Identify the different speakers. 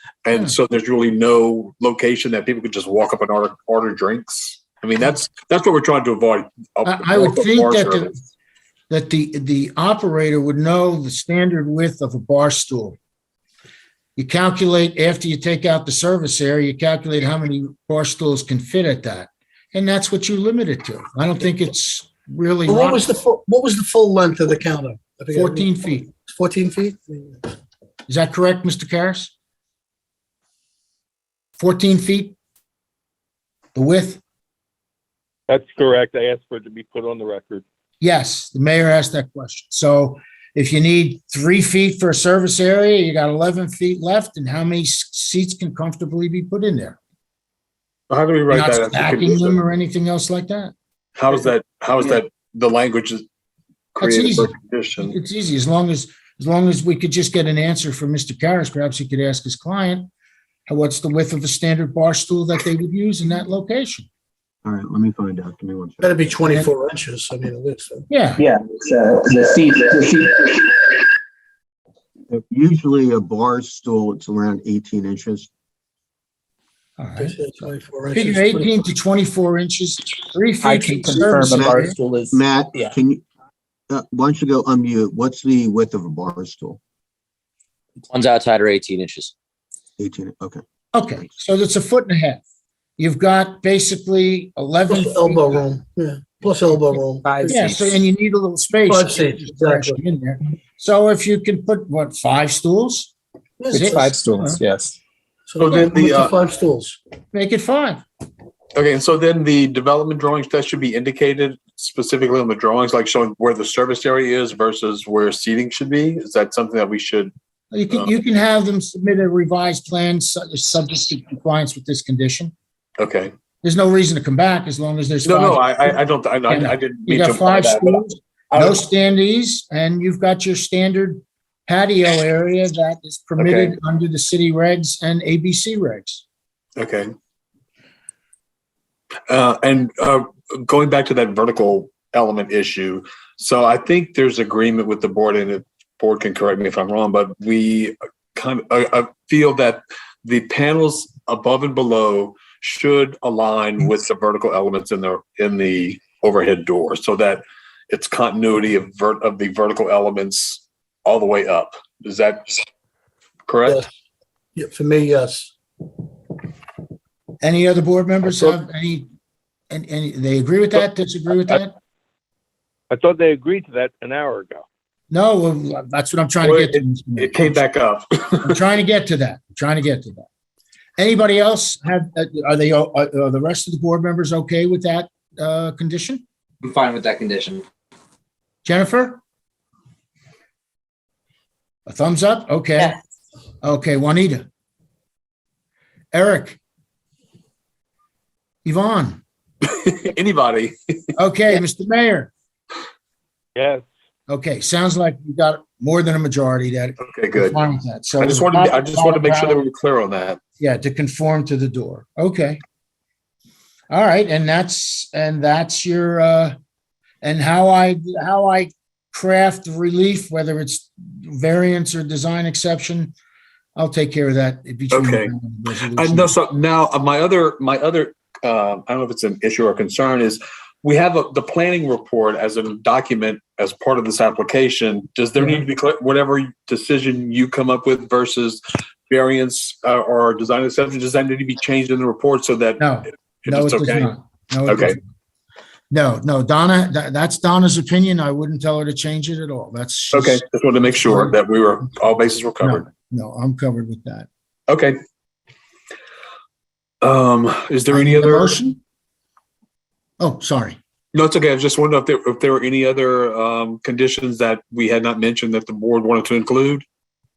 Speaker 1: Hmm.
Speaker 2: And so there's really no location that people could just walk up and order, order drinks. I mean, that's, that's what we're trying to avoid.
Speaker 1: I, I would think
Speaker 2: Bar
Speaker 1: that
Speaker 2: service.
Speaker 1: the, that the, the operator would know the standard width of a bar stool. You calculate, after you take out the service area, you calculate how many bar stools can fit at that. And that's what you limit it to. I don't think it's really
Speaker 3: Well, What was the, fu- what was the full length of the counter? I forget.
Speaker 1: 14 feet.
Speaker 3: Fourteen feet?
Speaker 1: Is that correct, Mr. Karas? 14 feet? The width?
Speaker 4: That's correct. I asked for it to be put on the record.
Speaker 1: Yes, the mayor asked that question. So if you need three feet for a service area, you got 11 feet left, and how many s- seats can comfortably be put in there?
Speaker 2: How do we write
Speaker 1: Not
Speaker 2: that? as a
Speaker 1: stacking them
Speaker 2: condition?
Speaker 1: or anything else like that?
Speaker 2: How is that, how is that, the language is created for
Speaker 1: easy.
Speaker 2: condition?
Speaker 1: It's easy, as long as, as long as we could just get an answer from Mr. Karas, perhaps he could ask his client, what's the width of a standard bar stool that they would use in that location?
Speaker 5: All right, let me find out. Give me one second.
Speaker 3: Better be twenty-four inches, I mean, at least.
Speaker 1: Yeah,
Speaker 6: Yeah, it's, uh, the seat, the seat,
Speaker 5: Usually a bar stool, it's around 18 inches.
Speaker 1: all right.
Speaker 3: Twenty-four inches.
Speaker 1: Figure 18 to 24 inches, three
Speaker 6: I
Speaker 1: feet.
Speaker 6: can
Speaker 1: from
Speaker 6: confirm
Speaker 1: service
Speaker 6: a bar
Speaker 1: area.
Speaker 6: stool is,
Speaker 5: Matt,
Speaker 6: Yeah.
Speaker 5: can you, uh, why don't you go unmute? What's the width of a bar stool?
Speaker 7: One's outside are 18 inches.
Speaker 5: 18, okay.
Speaker 1: Okay, so that's a foot and a half. You've got basically 11.
Speaker 3: Plus
Speaker 1: feet.
Speaker 3: elbow room, yeah, plus elbow room.
Speaker 6: Five
Speaker 1: Yeah, so, and you need a little space.
Speaker 3: Five seats, exactly.
Speaker 1: In there. So if you can put, what, five stools,
Speaker 3: It's
Speaker 1: five
Speaker 6: stools, yes.
Speaker 3: So
Speaker 2: then
Speaker 3: then with
Speaker 2: the,
Speaker 3: the
Speaker 2: uh,
Speaker 3: five stools.
Speaker 1: make it five.
Speaker 2: Okay, and so then the development drawings, that should be indicated specifically on the drawings, like showing where the service area is versus where seating should be? Is that something that we should,
Speaker 1: You can, you can have them submit a revised plan su- subject to compliance with this condition.
Speaker 2: okay.
Speaker 1: There's no reason to come back as long as there's.
Speaker 2: No, no,
Speaker 1: five-
Speaker 2: I, I- I don't, I I I didn't
Speaker 1: You
Speaker 2: mean to.
Speaker 1: got
Speaker 2: imply
Speaker 1: five
Speaker 2: that, but
Speaker 1: stools,
Speaker 2: I-
Speaker 1: no standees, and you've got your standard patio area that is permitted under the city regs and ABC regs.
Speaker 2: Okay. Uh, and uh, going back to that vertical element issue, so I think there's agreement with the board, and the board can correct me if I'm wrong, but we kind of I, I feel that the panels above and below should align with the vertical elements in the in the overhead door, so that it's continuity of vert of the vertical elements all the way up. Is that correct?
Speaker 3: Yes. Yeah, for me, yes.
Speaker 1: Any other board members have any, and, and they agree with that, disagree with that?
Speaker 4: I thought they agreed to that an hour ago.
Speaker 1: No, well, that's what I'm trying to get to.
Speaker 2: It came back up.
Speaker 1: I'm trying to get to that, I'm trying to get to that. Anybody else have, uh, are they, are, are the rest of the board members okay with that, uh, condition?
Speaker 7: I'm fine with that condition.
Speaker 1: Jennifer? A thumbs up? Okay. Okay, Juanita? Eric? Yvonne?
Speaker 2: Anybody?
Speaker 1: Okay, Mr. Mayor?
Speaker 4: Yes.
Speaker 1: Okay, sounds like you got more than a majority that
Speaker 2: Okay, good.
Speaker 1: Fine with that. So
Speaker 2: I just
Speaker 1: it's
Speaker 2: wanted, I
Speaker 1: not-
Speaker 2: just wanted to make sure that we were clear on that.
Speaker 1: Yeah, to conform to the door. Okay. All right, and that's, and that's your, uh, and how I, how I craft relief, whether it's variance or design exception, I'll take care of that. between
Speaker 2: Okay.
Speaker 1: now and the
Speaker 2: I
Speaker 1: resolution.
Speaker 2: know, so now, uh, my other, my other, uh, I don't know if it's an issue or concern is we have a- the planning report as a document as part of this application. Does there need to be, cl- whatever decision you come up with versus variance uh, or design exception, does that need to be changed in the report so that
Speaker 1: No, no, it
Speaker 2: it's
Speaker 1: does
Speaker 2: okay?
Speaker 1: not. No, it does
Speaker 2: Okay.
Speaker 1: not. No, no, Donna, tha- that's Donna's opinion. I wouldn't tell her to change it at all. That's. she's-
Speaker 2: Okay, just wanted to make sure that we were, all bases were covered.
Speaker 1: No, No, I'm covered with that.
Speaker 2: Okay. Um, is there any
Speaker 1: Need a
Speaker 2: other?
Speaker 1: Motion? Oh, sorry.
Speaker 2: No, it's okay. I was just wondering if there, if there were any other um, conditions that we had not mentioned that the board wanted to include?